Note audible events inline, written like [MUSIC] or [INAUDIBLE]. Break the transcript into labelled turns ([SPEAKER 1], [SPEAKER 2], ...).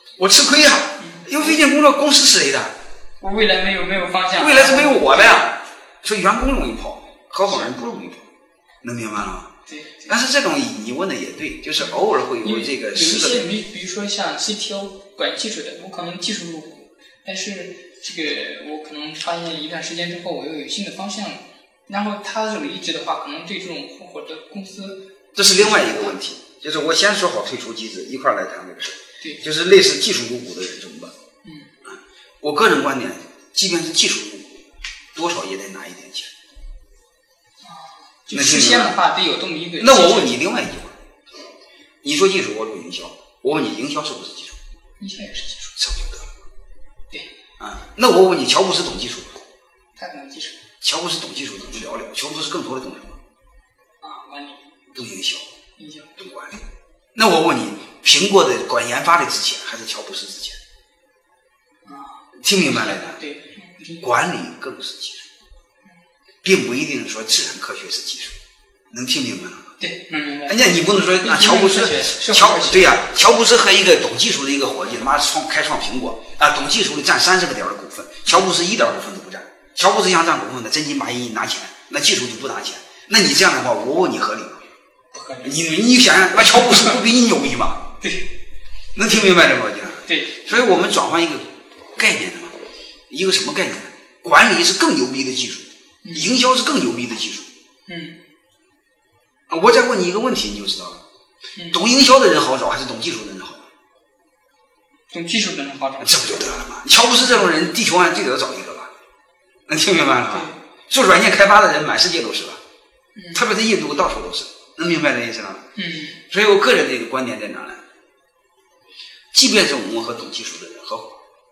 [SPEAKER 1] 我吃亏呀、因为费劲工作，公司是谁的？
[SPEAKER 2] 嗯我未来没有没有方向，
[SPEAKER 1] 未来是没有我的呀，所以员工容易跑，合伙人不容易跑，能明白了吗？
[SPEAKER 2] 对。对
[SPEAKER 1] 但是这种你问的也对，就是偶尔会
[SPEAKER 2] 因
[SPEAKER 1] 有
[SPEAKER 2] 为
[SPEAKER 1] 这
[SPEAKER 2] 有
[SPEAKER 1] 个
[SPEAKER 2] 一
[SPEAKER 1] 十个
[SPEAKER 2] 些，
[SPEAKER 1] 点，
[SPEAKER 2] 比比如说像 CTO 管技术的，我可能技术入股，但是这个我可能发现一段时间之后，我又有新的方向了。然后他这个离职的话，可能对这种合伙的公司，
[SPEAKER 1] 这是另外一个问题。就是我先说好退出机制，一块儿来谈这个事儿。
[SPEAKER 2] 对
[SPEAKER 1] 就是类似技术入股的人怎么办？啊
[SPEAKER 2] 嗯，
[SPEAKER 1] 我个人观点，即便是技术入股，多少也得拿一点钱。
[SPEAKER 2] 就
[SPEAKER 1] 那
[SPEAKER 2] 事
[SPEAKER 1] 是
[SPEAKER 2] 先的话得有这么一个。
[SPEAKER 1] 那我问，你另外一句话，你说技术，我说营销，我问你营销是不是技术？
[SPEAKER 2] 你现在也是技术，
[SPEAKER 1] 是不是？
[SPEAKER 2] 对，
[SPEAKER 1] 啊，那我问你，乔布斯懂技术吗？
[SPEAKER 2] 他可能技术
[SPEAKER 1] 乔布斯懂技术，懂聊聊。乔布斯更多的懂什么？
[SPEAKER 2] 啊，管理
[SPEAKER 1] 懂营销，
[SPEAKER 2] 营销，
[SPEAKER 1] 懂管理。那我问你，苹果的管研发的值钱还是乔布斯值钱？啊听明白了吗？
[SPEAKER 2] 对，嗯
[SPEAKER 1] 管理更是技术，并不一定说自然科学是技术，能听明白了吗？
[SPEAKER 2] 对，能明白
[SPEAKER 1] 人。家你不能说啊，乔布斯
[SPEAKER 2] 科学社，会
[SPEAKER 1] 乔
[SPEAKER 2] 科学
[SPEAKER 1] 对呀、乔布斯和一个懂技术的一个伙计，他妈创开创苹果啊，懂技术的占三十个点儿的股份，乔布斯一点儿股份都不占。乔布斯想占股份的，真金白银拿钱，那技术就不拿钱。那你这样的话，我问你合理吗？
[SPEAKER 2] 不合理。
[SPEAKER 1] 你你想想，那乔布斯不比你牛逼吗？
[SPEAKER 2] 对
[SPEAKER 1] 能听明白这个逻辑吗？
[SPEAKER 2] 对，
[SPEAKER 1] 所以我们转换一个概念的嘛，一个什么概念呢？管理是更牛逼的技术，营销是更牛逼的技术。
[SPEAKER 2] 嗯
[SPEAKER 1] 啊我再问你一个问题，你就知道了
[SPEAKER 2] 嗯。
[SPEAKER 1] 懂营销的人好找，还是懂技术的人好找？
[SPEAKER 2] 懂技术的人好
[SPEAKER 1] [LAUGHS]
[SPEAKER 2] 找。
[SPEAKER 1] 这不就得了吗？乔布斯这种人，地球上最得找一个吧？能听明白了吗？ [LAUGHS] 做软件开发的人，满世界都是吧？
[SPEAKER 2] 嗯
[SPEAKER 1] 特别是印度，到处都是。能明白这意思吗？
[SPEAKER 2] 嗯
[SPEAKER 1] 所以我个人的一个观点在哪呢？即便是我们和懂技术的人合伙，